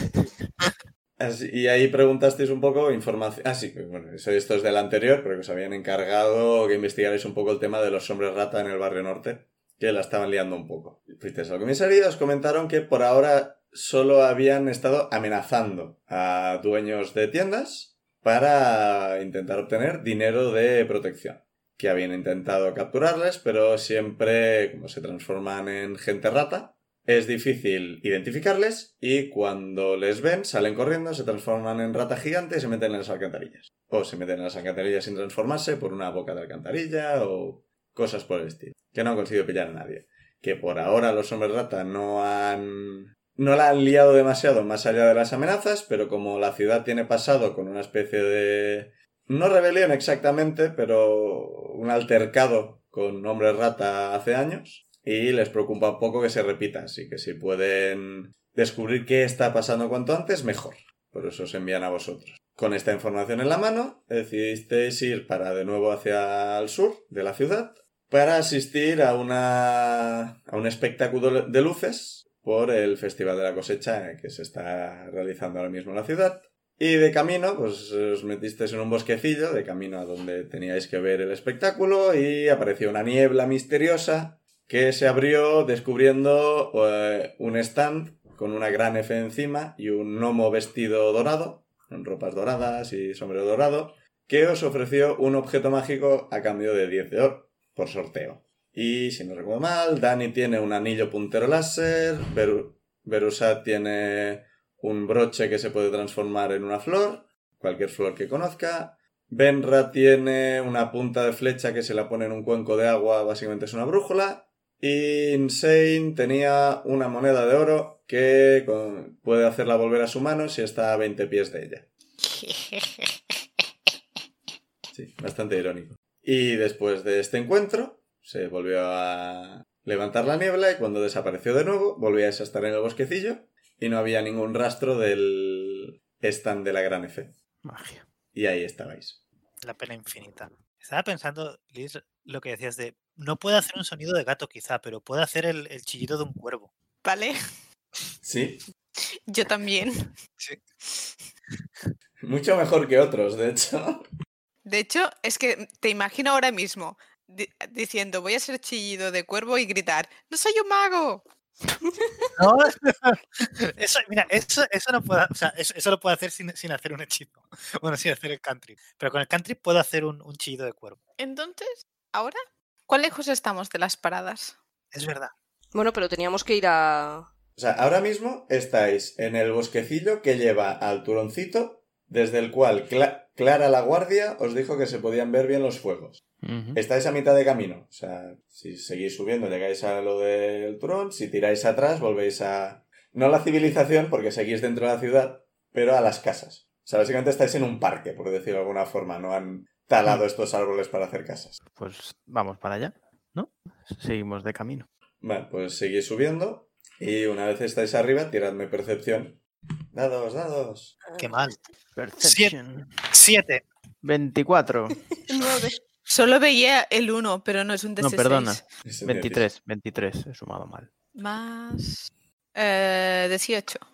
Así- y ahí preguntasteis un poco información. Ah, sí, bueno, eso, esto es del anterior, pero que os habían encargado que investigarais un poco el tema de los hombres rata en el barrio norte, que la estaban liando un poco. Fuisteis a la comisaría y os comentaron que por ahora solo habían estado amenazando a dueños de tiendas para intentar obtener dinero de protección. Que habían intentado capturarles, pero siempre, como se transforman en gente rata, es difícil identificarles y cuando les ven salen corriendo, se transforman en rata gigante y se meten en las alcantarillas. O se meten en las alcantarillas sin transformarse por una boca de alcantarilla o cosas por el estilo. Que no han conseguido pillar a nadie. Que por ahora los hombres rata no han... No la han liado demasiado más allá de las amenazas, pero como la ciudad tiene pasado con una especie de... No rebelión exactamente, pero un altercado con hombres rata hace años, y les preocupa un poco que se repita, así que si pueden descubrir qué está pasando cuanto antes, mejor. Por eso os envían a vosotros. Con esta información en la mano, decidisteis ir para de nuevo hacia el sur de la ciudad para asistir a, una, a un espectáculo de luces por el Festival de la Cosecha que se está realizando ahora mismo en la ciudad. Y de camino, pues os metisteis en un bosquecillo, de camino a donde teníais que ver el espectáculo, y apareció una niebla misteriosa que se abrió descubriendo eh, un stand con una gran F encima y un gnomo vestido dorado, con ropas doradas y sombrero dorado, que os ofreció un objeto mágico a cambio de 10 de oro por sorteo. Y si no recuerdo mal, Dani tiene un anillo puntero láser, Beru- Berusat tiene un broche que se puede transformar en una flor, cualquier flor que conozca. Benra tiene una punta de flecha que se la pone en un cuenco de agua, básicamente es una brújula. Y Insane tenía una moneda de oro que con- puede hacerla volver a su mano si está a 20 pies de ella. Sí, bastante irónico. Y después de este encuentro, se volvió a levantar la niebla y cuando desapareció de nuevo, volvíais a estar en el bosquecillo y no había ningún rastro del stand de la Gran F. Magia. Y ahí estabais. La pena infinita. Estaba pensando, Liz, lo que decías de. No puede hacer un sonido de gato, quizá, pero puede hacer el, el chillido de un cuervo. ¿Vale? Sí, Yo también. mucho mejor que otros, de hecho. De hecho, es que te imagino ahora mismo di- diciendo, voy a ser chillido de cuervo y gritar, ¡No soy un mago! No, eso, mira, eso, eso no puedo, o sea, eso, eso lo puedo hacer sin, sin hacer un hechizo. Bueno, sin hacer el country. Pero con el country puedo hacer un, un chillido de cuervo. Entonces, ¿ahora? ¿Cuán lejos estamos de las paradas? Es verdad. Bueno, pero teníamos que ir a... O sea, ahora mismo estáis en el bosquecillo que lleva al turoncito, desde el cual Cla- Clara la guardia os dijo que se podían ver bien los fuegos. Estáis a mitad de camino. O sea, si seguís subiendo llegáis a lo del turón, si tiráis atrás volvéis a... No a la civilización, porque seguís dentro de la ciudad, pero a las casas. O sea, básicamente estáis en un parque, por decirlo de alguna forma. No han talado estos árboles para hacer casas. Pues vamos para allá, ¿no? Seguimos de camino. Vale, pues seguís subiendo y una vez estáis arriba, tiradme percepción. Dados, dados. Qué mal. Perception. Siete. 24. Solo veía el 1, pero no es un No, D6. perdona. Es el 23. 23. He sumado mal. Más... eh, 18.